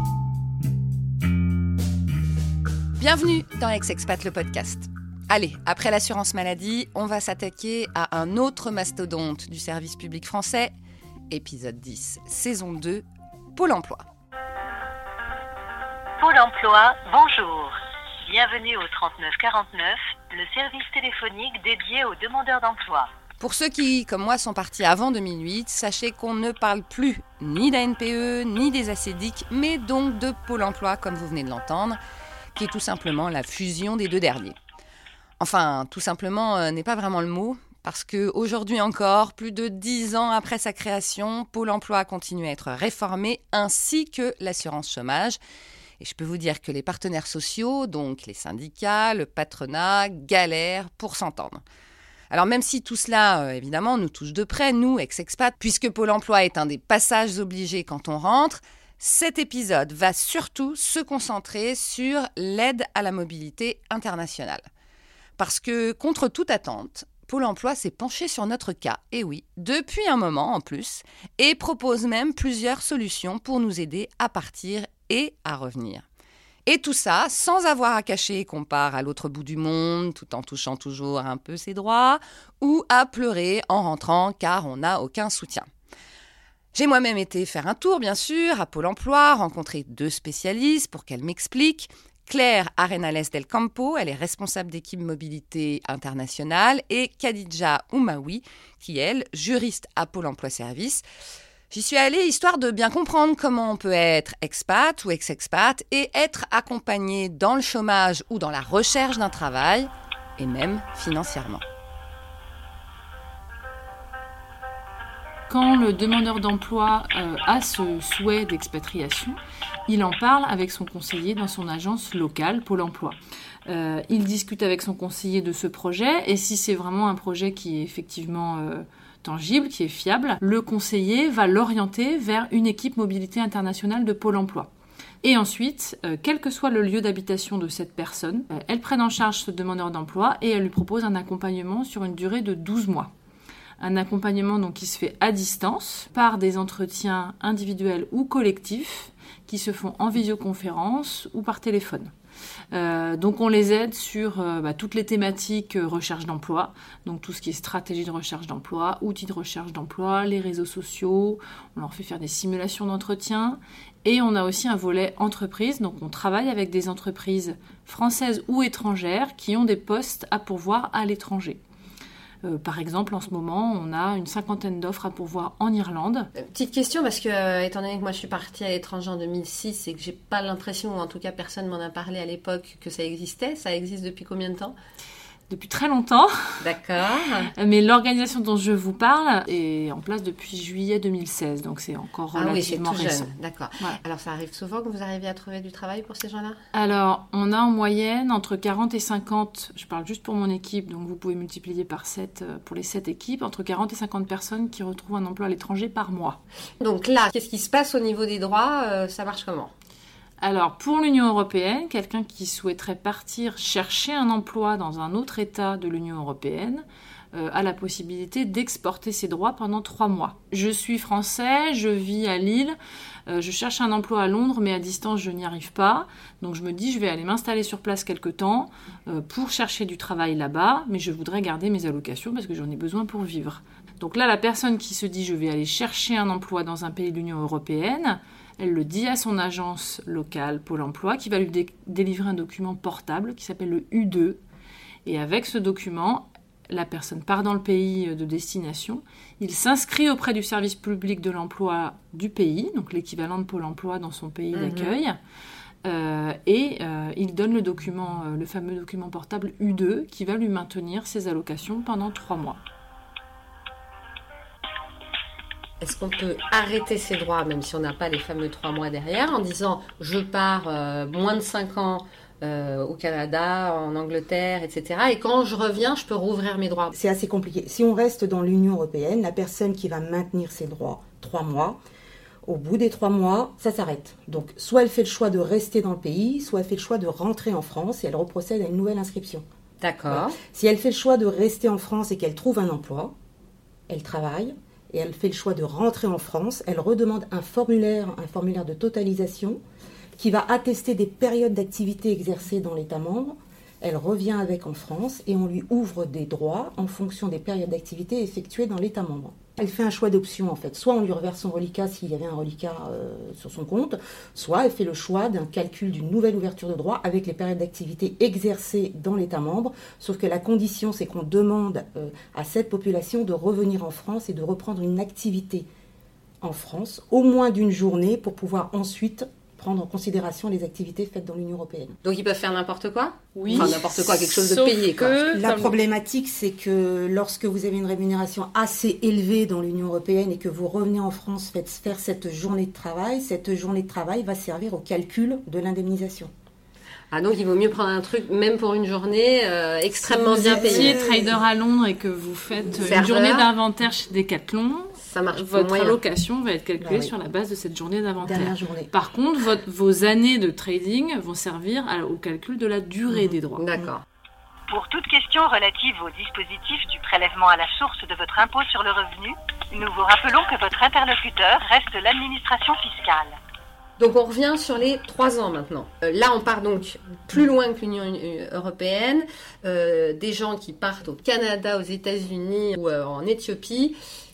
Bienvenue dans Ex-Expat, le podcast. Allez, après l'assurance maladie, on va s'attaquer à un autre mastodonte du service public français, épisode 10, saison 2, Pôle emploi. Pôle emploi, bonjour. Bienvenue au 3949, le service téléphonique dédié aux demandeurs d'emploi. Pour ceux qui, comme moi, sont partis avant 2008, sachez qu'on ne parle plus ni d'ANPE, ni des ACDIC, mais donc de Pôle emploi, comme vous venez de l'entendre, qui est tout simplement la fusion des deux derniers. Enfin, tout simplement euh, n'est pas vraiment le mot, parce que aujourd'hui encore, plus de dix ans après sa création, Pôle emploi continue à être réformé, ainsi que l'assurance chômage. Et je peux vous dire que les partenaires sociaux, donc les syndicats, le patronat, galèrent pour s'entendre. Alors même si tout cela, euh, évidemment, nous touche de près, nous, ex-expats, puisque Pôle Emploi est un des passages obligés quand on rentre, cet épisode va surtout se concentrer sur l'aide à la mobilité internationale. Parce que, contre toute attente, Pôle Emploi s'est penché sur notre cas, et oui, depuis un moment en plus, et propose même plusieurs solutions pour nous aider à partir et à revenir. Et tout ça sans avoir à cacher qu'on part à l'autre bout du monde tout en touchant toujours un peu ses droits ou à pleurer en rentrant car on n'a aucun soutien. J'ai moi-même été faire un tour, bien sûr, à Pôle emploi, rencontrer deux spécialistes pour qu'elles m'expliquent. Claire Arenales del Campo, elle est responsable d'équipe mobilité internationale, et Khadija Oumaoui, qui elle, juriste à Pôle emploi service. J'y suis allée histoire de bien comprendre comment on peut être expat ou ex-expat et être accompagné dans le chômage ou dans la recherche d'un travail, et même financièrement. Quand le demandeur d'emploi euh, a ce souhait d'expatriation, il en parle avec son conseiller dans son agence locale, Pôle Emploi. Euh, il discute avec son conseiller de ce projet et si c'est vraiment un projet qui est effectivement euh, tangible, qui est fiable, le conseiller va l'orienter vers une équipe mobilité internationale de Pôle Emploi. Et ensuite, euh, quel que soit le lieu d'habitation de cette personne, euh, elle prenne en charge ce demandeur d'emploi et elle lui propose un accompagnement sur une durée de 12 mois. Un accompagnement donc qui se fait à distance par des entretiens individuels ou collectifs qui se font en visioconférence ou par téléphone. Euh, donc on les aide sur euh, bah, toutes les thématiques euh, recherche d'emploi, donc tout ce qui est stratégie de recherche d'emploi, outils de recherche d'emploi, les réseaux sociaux, on leur fait faire des simulations d'entretien. Et on a aussi un volet entreprise, donc on travaille avec des entreprises françaises ou étrangères qui ont des postes à pourvoir à l'étranger. Euh, par exemple, en ce moment, on a une cinquantaine d'offres à pourvoir en Irlande. Euh, Petite question, parce que euh, étant donné que moi je suis partie à l'étranger en 2006 et que j'ai pas l'impression, ou en tout cas personne m'en a parlé à l'époque, que ça existait, ça existe depuis combien de temps? Depuis très longtemps. D'accord. Mais l'organisation dont je vous parle est en place depuis juillet 2016, donc c'est encore Ah oui, relativement tout récent. D'accord. Alors ça arrive souvent que vous arriviez à trouver du travail pour ces gens-là? Alors, on a en moyenne entre 40 et 50, je parle juste pour mon équipe, donc vous pouvez multiplier par 7 pour les 7 équipes, entre 40 et 50 personnes qui retrouvent un emploi à l'étranger par mois. Donc là, qu'est-ce qui se passe au niveau des droits euh, Ça marche comment? Alors, pour l'Union européenne, quelqu'un qui souhaiterait partir chercher un emploi dans un autre État de l'Union européenne euh, a la possibilité d'exporter ses droits pendant trois mois. Je suis français, je vis à Lille, euh, je cherche un emploi à Londres, mais à distance, je n'y arrive pas. Donc, je me dis, je vais aller m'installer sur place quelque temps euh, pour chercher du travail là-bas, mais je voudrais garder mes allocations parce que j'en ai besoin pour vivre. Donc là, la personne qui se dit, je vais aller chercher un emploi dans un pays de l'Union européenne, elle le dit à son agence locale Pôle emploi qui va lui dé- délivrer un document portable qui s'appelle le U2. Et avec ce document, la personne part dans le pays de destination, il s'inscrit auprès du service public de l'emploi du pays, donc l'équivalent de Pôle emploi dans son pays Mhm. d'accueil, euh, et euh, il donne le document, euh, le fameux document portable U2 qui va lui maintenir ses allocations pendant trois mois. Est-ce qu'on peut arrêter ses droits, même si on n'a pas les fameux trois mois derrière, en disant je pars euh, moins de cinq ans euh, au Canada, en Angleterre, etc. Et quand je reviens, je peux rouvrir mes droits? C'est assez compliqué. Si on reste dans l'Union européenne, la personne qui va maintenir ses droits trois mois, au bout des trois mois, ça s'arrête. Donc, soit elle fait le choix de rester dans le pays, soit elle fait le choix de rentrer en France et elle reprocède à une nouvelle inscription. D'accord. Si elle fait le choix de rester en France et qu'elle trouve un emploi, elle travaille et elle fait le choix de rentrer en France, elle redemande un formulaire, un formulaire de totalisation qui va attester des périodes d'activité exercées dans l'État membre. Elle revient avec en France et on lui ouvre des droits en fonction des périodes d'activité effectuées dans l'État membre. Elle fait un choix d'option en fait. Soit on lui reverse son reliquat s'il y avait un reliquat euh, sur son compte, soit elle fait le choix d'un calcul d'une nouvelle ouverture de droit avec les périodes d'activité exercées dans l'État membre. Sauf que la condition, c'est qu'on demande euh, à cette population de revenir en France et de reprendre une activité en France, au moins d'une journée, pour pouvoir ensuite prendre en considération les activités faites dans l'Union européenne. Donc ils peuvent faire n'importe quoi? Oui. Enfin n'importe quoi, quelque chose de payé quoi. que, La problématique, c'est que lorsque vous avez une rémunération assez élevée dans l'Union européenne et que vous revenez en France faites faire cette journée de travail, cette journée de travail va servir au calcul de l'indemnisation. Ah donc il vaut mieux prendre un truc même pour une journée euh, extrêmement Si vous bien avez- Si payé. vous êtes trader à Londres et que vous faites une journée d'inventaire chez Decathlon, Ça marche votre moyen. allocation va être calculée Bah oui. sur la base de cette journée d'inventaire. Journée. Par contre, votre- vos années de trading vont servir à- au calcul de la durée des droits. D'accord. Pour toute question relative au dispositif du prélèvement à la source de votre impôt sur le revenu, nous vous rappelons que votre interlocuteur reste l'administration fiscale. Donc on revient sur les trois ans maintenant. Euh, là on part donc plus loin que l'Union euh, européenne. Euh, des gens qui partent au Canada, aux États-Unis ou en Éthiopie,